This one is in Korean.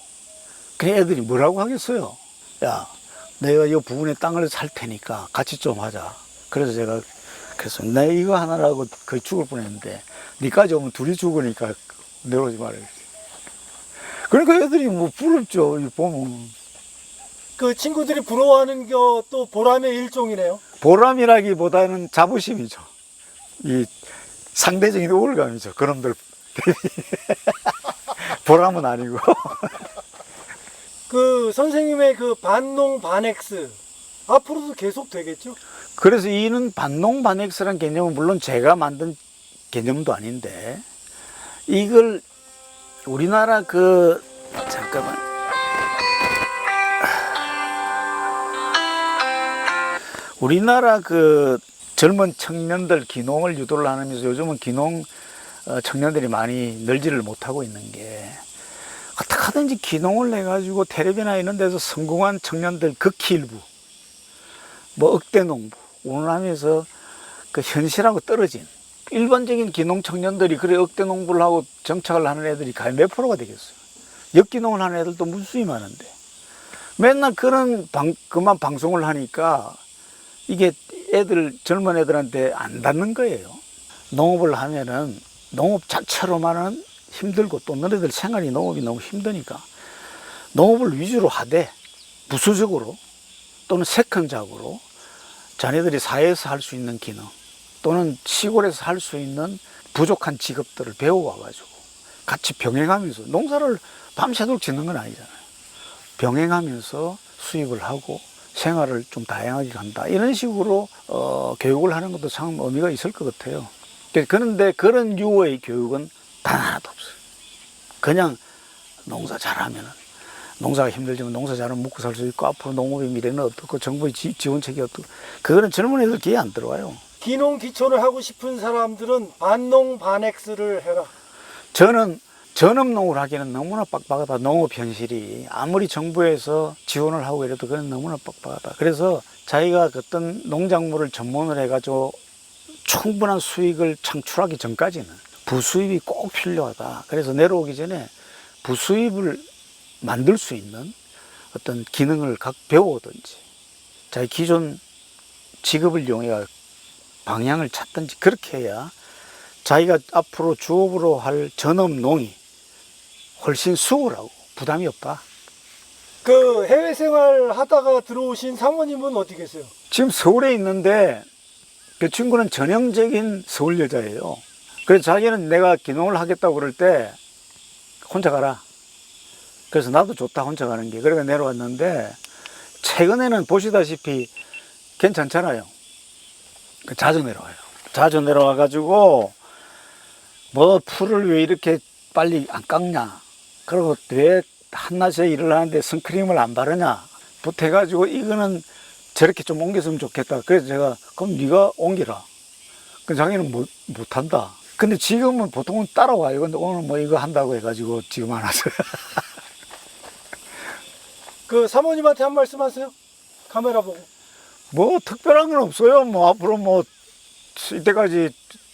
그래 애들이 뭐라고 하겠어요? 야, 내가 이 부분에 땅을 살 테니까 같이 좀 하자. 그래서 제가 그래서 내 이거 하나라고 거의 죽을 뻔했는데 니까지 오면 둘이 죽으니까 내려오지 말아요. 그러니까 애들이 뭐 부럽죠. 이 보면 그 친구들이 부러워하는 것도 보람의 일종이네요. 보람이라기보다는 자부심이죠. 이 상대적인 우월감이죠. 그놈들 보람은 아니고. 그 선생님의 그 반농 반엑스 앞으로도 계속 되겠죠? 그래서 이는 반농 반엑스란 개념은 물론 제가 만든 개념도 아닌데 이걸 우리나라 그 잠깐만 우리나라 그 젊은 청년들 기농을 유도를 하면서 요즘은 기농 어, 청년들이 많이 늘지를 못하고 있는 게 어떻게 하든지 기농을 해가지고 텔레비나 이런 데서 성공한 청년들 극히 일부 뭐 억대 농부 운운하면서 그 현실하고 떨어진 일반적인 기농 청년들이 그래 억대 농부를 하고 정착을 하는 애들이 과연 몇 프로가 되겠어요? 엽기농을 하는 애들도 무수히 많은데 맨날 그런 방, 그만 방송을 하니까 이게 애들 젊은 애들한테 안 닿는 거예요. 농업을 하면은 농업 자체로만은 힘들고 또 너희들 생활이 농업이 너무 힘드니까 농업을 위주로 하되 부수적으로 또는 세컨작으로 자네들이 사회에서 할 수 있는 기능 또는 시골에서 할 수 있는 부족한 직업들을 배워와 가지고 같이 병행하면서 농사를 밤새도록 짓는 건 아니잖아요. 병행하면서 수입을 하고 생활을 좀 다양하게 간다. 이런 식으로 어, 교육을 하는 것도 참 의미가 있을 것 같아요. 그- 그런데 그런 유의 교육은 단 하나도 없어요. 그냥 농사 잘하면은 농사가 힘들지만 농사 잘하면 먹고 살 수 있고 앞으로 농업의 미래는 어떻고 정부의 지, 지원책이 어떻고 그거는 젊은 애들 귀에 안 들어와요. 기농 기촌을 하고 싶은 사람들은 반농 반엑스를 해라. 저는 전업농을 하기는 너무나 빡빡하다. 농업 현실이 아무리 정부에서 지원을 하고 이래도 그건 너무나 빡빡하다. 그래서 자기가 어떤 농작물을 전문을 해가지고 충분한 수익을 창출하기 전까지는 부수입이 꼭 필요하다. 그래서 내려오기 전에 부수입을 만들 수 있는 어떤 기능을 각 배우든지 자기 기존 직업을 이용해 방향을 찾든지 그렇게 해야 자기가 앞으로 주업으로 할 전업농이 훨씬 수월하고 부담이 없다. 그 해외 생활 하다가 들어오신 사모님은 어디 계세요? 지금 서울에 있는데 그 친구는 전형적인 서울 여자예요. 그래서 자기는 내가 기농을 하겠다고 그럴 때 혼자 가라. 그래서 나도 좋다 혼자 가는 게. 그래서 내려왔는데 최근에는 보시다시피 괜찮잖아요. 그 자주 내려와요. 자주 내려와 가지고 뭐 풀을 왜 이렇게 빨리 안 깎냐. 그리고 왜 한낮에 일을 하는데 선크림을 안 바르냐. 부해가지고 이거는 저렇게 좀 옮겼으면 좋겠다. 그래서 제가 그럼 네가 옮기라. 그 자기는 못, 못한다. 근데 지금은 보통은 따라와요. 근데 오늘 뭐 이거 한다고 해가지고 지금 안 왔어요. 그 사모님한테 한 말씀 하세요. 카메라 보고. 뭐 특별한 건 없어요. 뭐 앞으로 뭐 이때까지